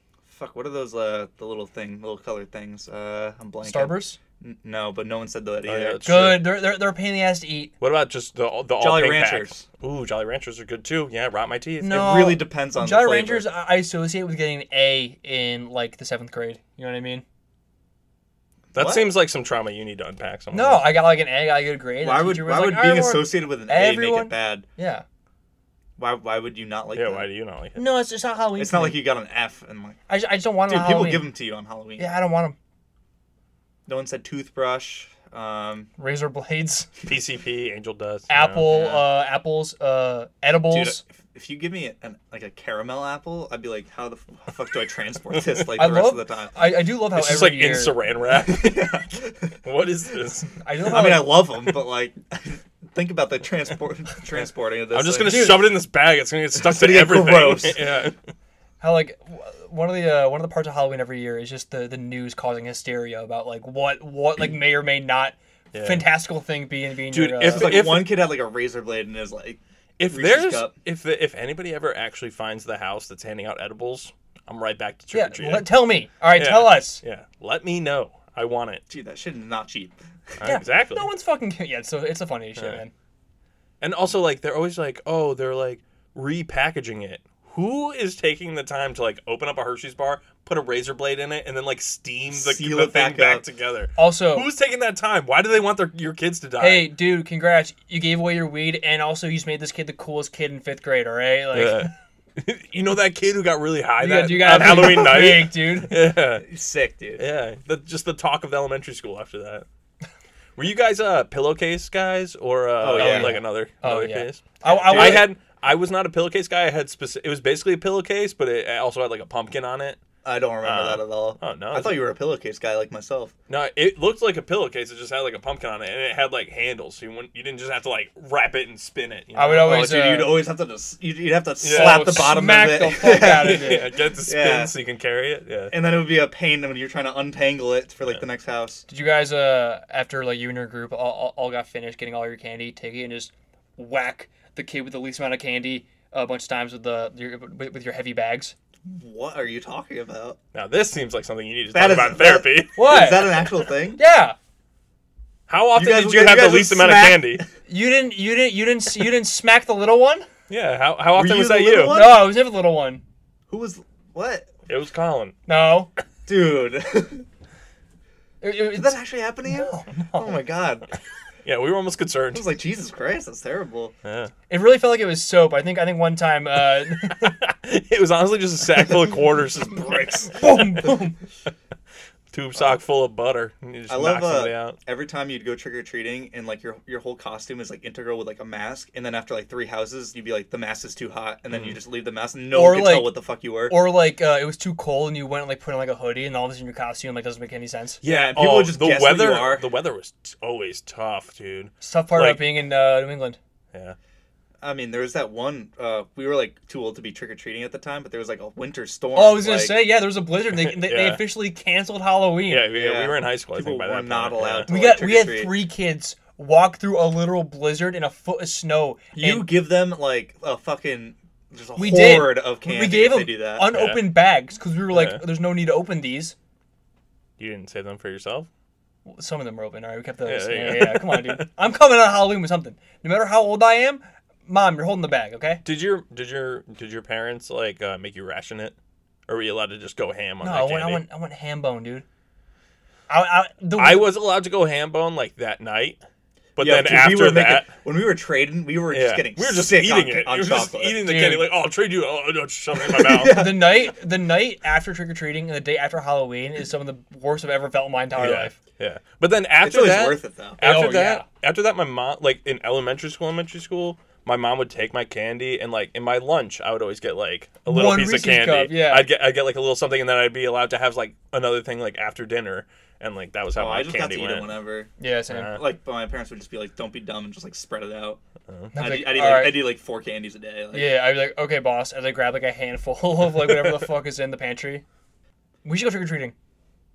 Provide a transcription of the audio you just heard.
Fuck. What are those? Uh, the little thing, little colored things. Uh, I'm blanking. Starburst. N- no, but no one said that Oh, yeah, either. that's- Good. They're, they're they're a pain in the ass to eat. What about just the the all Jolly pink Ranchers. Packs? Ooh, Jolly Ranchers are good too. Yeah, rot my teeth. No. It really depends on. Jolly the flavor. Rangers, I I associate with getting an A in like the seventh grade. You know what I mean? Mm-hmm. that What? seems like some trauma you need to unpack. Somewhere. No, I got like an A. I got a good grade. The Why would teacher was why like, would "All being right, we're-" associated with an A make everyone- it bad? Yeah. Why why would you not like yeah, that? why do you not like it? No, it's just not Halloween. It's for not me. like you got an F and like I just, I just don't want dude, them. people on Halloween. give them to you on Halloween. Yeah, I don't want them. No one said toothbrush. Um, Razor blades, PCP, Angel Dust, you know. apple, yeah. uh, apples, uh, edibles. dude, if, if you give me an, like a caramel apple, I'd be like, how the f- fuck do I transport this like the I rest love. of the time? I, I do love how It's just every like year. in saran wrap. Yeah. what is this? I do love how I mean, I like, love them, but like, think about the transport transporting of this. I'm just thing. gonna shove it in this bag. It's gonna get stuck to gonna get everything. gross. yeah. how like w- one of the uh, one of the parts of Halloween every year is just the the news causing hysteria about like what what like may or may not fantastical thing being being Dude, your, uh, if- It's like if- one kid had like a razor blade in his like. If Reese's there's Cup. if the, if anybody ever actually finds the house that's handing out edibles, I'm right back to trick yeah or treating. let- tell me all right Yeah. tell us yeah, let me know. I want it. Dude, that shit is not cheap. Yeah, Exactly. no one's fucking yeah so it's a funny shit man And also, like, they're always like, oh, they're like repackaging it. Who is taking the time to like open up a Hershey's bar, put a razor blade in it, and then like steam the, Seal the it thing back back, up. together? also Who's taking that time? Why do they want their your kids to die? Oh. hey dude congrats you gave away your weed and also you just made this kid the coolest kid in fifth grade all right like Yeah. you know that kid who got really high you, that, got, you got on Halloween night? big, dude Yeah, Sick, dude. yeah. The, just the talk of elementary school after that. Were you guys uh pillowcase guys or uh, Oh, yeah. like another Oh, another yeah. case? I, I, I was- had I was not a pillowcase guy. I had specific. It was basically a pillowcase, but it also had like a pumpkin on it. I don't remember Uh, that at all. oh, no. I thought you were a pillowcase guy like myself. No, it looked like a pillowcase. It just had like a pumpkin on it, and it had like handles. So you wouldn't, you didn't just have to like wrap it and spin it. You know? I would always Oh, dude, uh, you'd always have to just, you'd, you'd have to Yeah. slap Oh, the bottom smack of it, the fuck out of it yeah, get the spin Yeah. so you can carry it. Yeah. and then it would be a pain when you're trying to untangle it for like the next house. Did you guys, uh, after like you and your group all, all, all got finished getting all your candy, take it and just whack the kid with the least amount of candy a bunch of times with the your, with, with your heavy bags? What are you talking about? Now this seems like something you need to That talk is- about in that- therapy. What? Is that an actual thing? yeah, How often guys did would- you you have guys the would least amount of smack- candy? you didn't, you didn't, you didn't, you didn't smack the little one. Yeah. How how often you was the that little you? one? No, I was never the little one. Who was what? It was Colin. No, Dude, did It- it- it's- that actually happen to you? Oh my god, I Yeah, we were almost concerned. was like Jesus Christ, that's terrible. Yeah. it really felt like it was soap. I think, I think one time, uh, it was honestly just a sack full of quarters, just bricks, boom, boom. tube sock full of butter, and you just I knock love somebody uh, out. every time you'd go trick or treating and like your your whole costume is like integral with like a mask, and then after like three houses, you'd be like the mask is too hot, and then you just leave the mask, and no Or, one could like- tell what the fuck you were. Or like uh, it was too cold and you went and like put on like a hoodie and all of a sudden your costume like doesn't make any sense. Yeah, and people would just oh, the guess what you weather. are. The weather was t- always tough, dude. It's the tough part Like- about being in uh, New England. Yeah. I mean, there was that one. Uh, we were like too old to be trick or treating at the time, but there was like a winter storm. Oh, I was gonna like, say, yeah, there was a blizzard. They they, they Yeah. officially canceled Halloween. Yeah, we, Yeah. we were in high school. I People think by were that not point, allowed yeah. to- we like, got we had trick-or-treat. three kids walk through a literal blizzard in a foot of snow. You and give them like a fucking there's a we did. horde of candy. we gave if them they do that. unopened bags because we were like, Yeah. "There's no need to open these." You didn't save them for yourself. Well, Some of them were open. All right, we kept those. there you Yeah, yeah, go. yeah, come on, dude. I'm coming on Halloween with something. No matter how old I am, mom, you're holding the bag, okay? Did your did your did your parents like uh, make you ration it, or were you allowed to just go ham on No, that I candy? went, I went, I went ham bone, dude. I, I, the, I was allowed to go ham bone like that night, But Yeah, then 'cause we after were making- that, when we were trading, we were yeah, just getting we were just sick eating on, it. on we were just chocolate. eating the Dude. candy. Like, oh, I'll trade you. Oh, no, just shove it in my mouth. the night the night after trick or treating and the day after Halloween is some of the worst I've ever felt in my entire yeah. life. yeah. But then It's after always that, worth it though. after Oh, that after that my mom like in elementary school elementary school my mom would take my candy and like in my lunch i would always get like a little One piece Reese's of candy cup, yeah. i'd get i'd get like a little something and then i'd be allowed to have like another thing like after dinner and like that was how Oh, my I just got candy to eat went it whenever. Yeah, same. Uh, Like my parents would just be like, "Don't be dumb," and just like spread it out. I I was do, like, I, do, "All like, I right." do like four candies a day. Like, Yeah, I was like, okay, boss. As I grab like a handful of like whatever the fuck is in the pantry. We should go trick or treating.